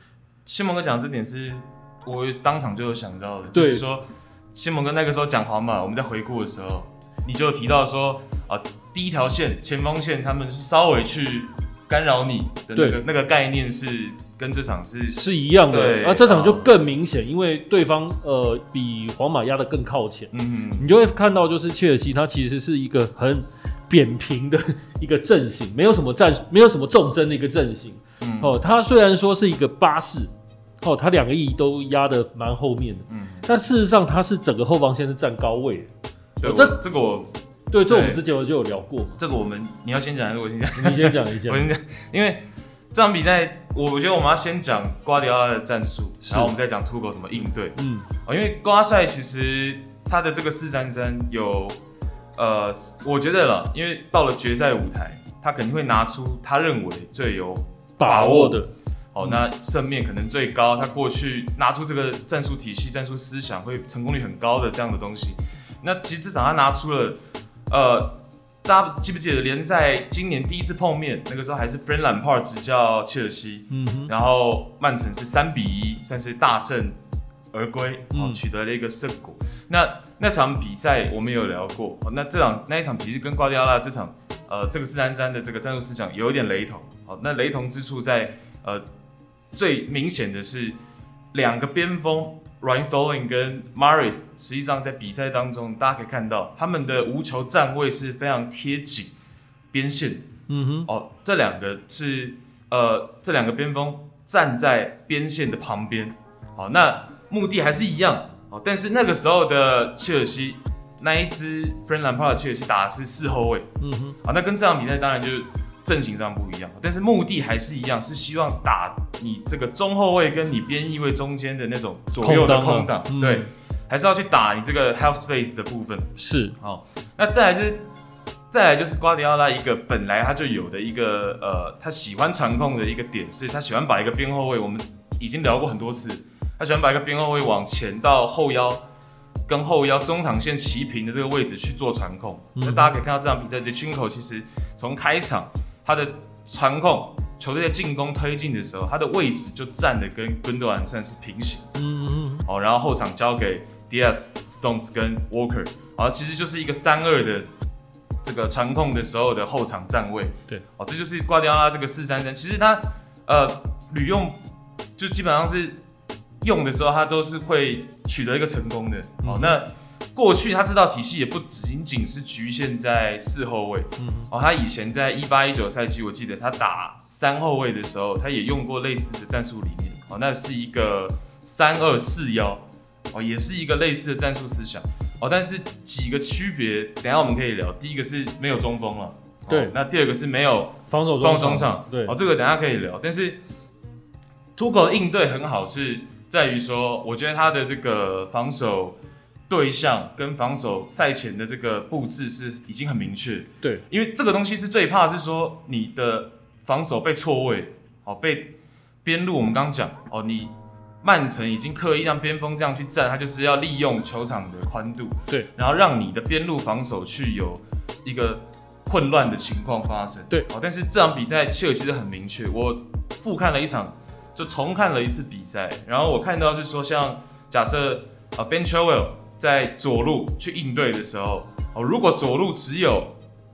西蒙哥讲这点是我当场就有想到的，就对是说西蒙哥那个时候讲皇马，我们在回顾的时候，你就有提到说啊，第一条线前锋线他们是稍微去干扰你的那个那个概念是跟这场是是一样的。对啊，这场就嗯更明显，因为对方呃比皇马压得更靠前。嗯你就会看到，就是切尔西，它其实是一个很扁平的一个阵型，没有什么战，没有什么纵深的一个阵型。嗯哦，它虽然说是一个巴士，哦，它两个翼都压得蛮后面的，嗯，但事实上它是整个后防线是占高位的。对我哦这我这个我对，这对我们之前我就有聊过嘛，这个我们你要先讲还是我先讲？你先讲一下我。先讲， 因为这场比赛我觉得我们要先讲瓜迪奥拉的战术，是然后我们再讲兔狗怎么应对。嗯，哦，因为瓜帅其实他的这个四三三有，呃，我觉得了，因为到了决赛舞台，他肯定会拿出他认为最有把把握握的，哦嗯，那胜面可能最高，他过去拿出这个战术体系、战术思想会成功率很高的这样的东西。那其实这场他拿出了，呃，大家记不记得联赛今年第一次碰面，那个时候还是 f r i e n d Lampard 执教切尔西，嗯哼，然后曼城是三比一，算是大胜而归，嗯哦，取得了一个胜果。那那场比赛我们有聊过，哦、那这场那一场其实跟瓜迪奥拉这场，呃，这个四三三的这个战术思想有一点雷同。好、那雷同之处在，呃，最明显的是两个边锋 Ryan Stolling 跟 Maris，实际上在比赛当中，大家可以看到他们的无球站位是非常贴紧边线的嗯哼，哦，这两个是呃，这两个边锋站在边线的旁边。好、那目的还是一样。哦，但是那个时候的切尔西那一支 f r i e n d Lampard 的切尔西打的是四后卫。嗯哼，啊，那跟这场比赛当然就是阵型上不一样，但是目的还是一样，是希望打你这个中后卫跟你边翼位中间的那种左右的空空档啊档，嗯对，还是要去打你这个 half space 的部分。是，那再来就是，再来就是瓜迪奥拉一个本来他就有的一个呃，他喜欢传控的一个点是，他喜欢把一个边后卫，我们已经聊过很多次，他喜欢把一个边后卫往前到后腰跟后腰中场线齐平的这个位置去做传控。嗯那、大家可以看到这场比赛 r 青口其实从开场他的传控。球队在进攻推进的时候，他的位置就站的跟温多兰算是平行。嗯哼，哦，然后后场交给 Diaz、Stones 跟 Walker，啊，其实就是一个三二的这个传控的时候的后场站位。对，哦，这就是瓜迪奥拉这个四三三，其实他呃屡用，就基本上是用的时候，他都是会取得一个成功的。哦，那过去他这套体系也不仅仅是局限在四后卫，嗯哼，哦，他以前在一八一九赛季，我记得他打三后卫的时候，他也用过类似的战术理念。哦，那是一个三二四幺，哦，也是一个类似的战术思想。哦，但是几个区别，等一下我们可以聊。第一个是没有中锋了，对哦那第二个是没有防守放中场，对哦，这个等一下可以聊。但是土口的应对很好，是在于说，我觉得他的这个防守对象跟防守赛前的这个布置是已经很明确，对因为这个东西是最怕是说你的防守被错位，哦，被边路我们刚刚讲哦，你曼城已经刻意让边锋这样去站，他就是要利用球场的宽度，对，然后让你的边路防守去有一个混乱的情况发生，对，哦，但是这场比赛切尔西是很明确，我复看了一场，就重看了一次比赛，然后我看到是说像假设啊 Ben Chilwell 在左路去应对的时候，哦，如果左路只有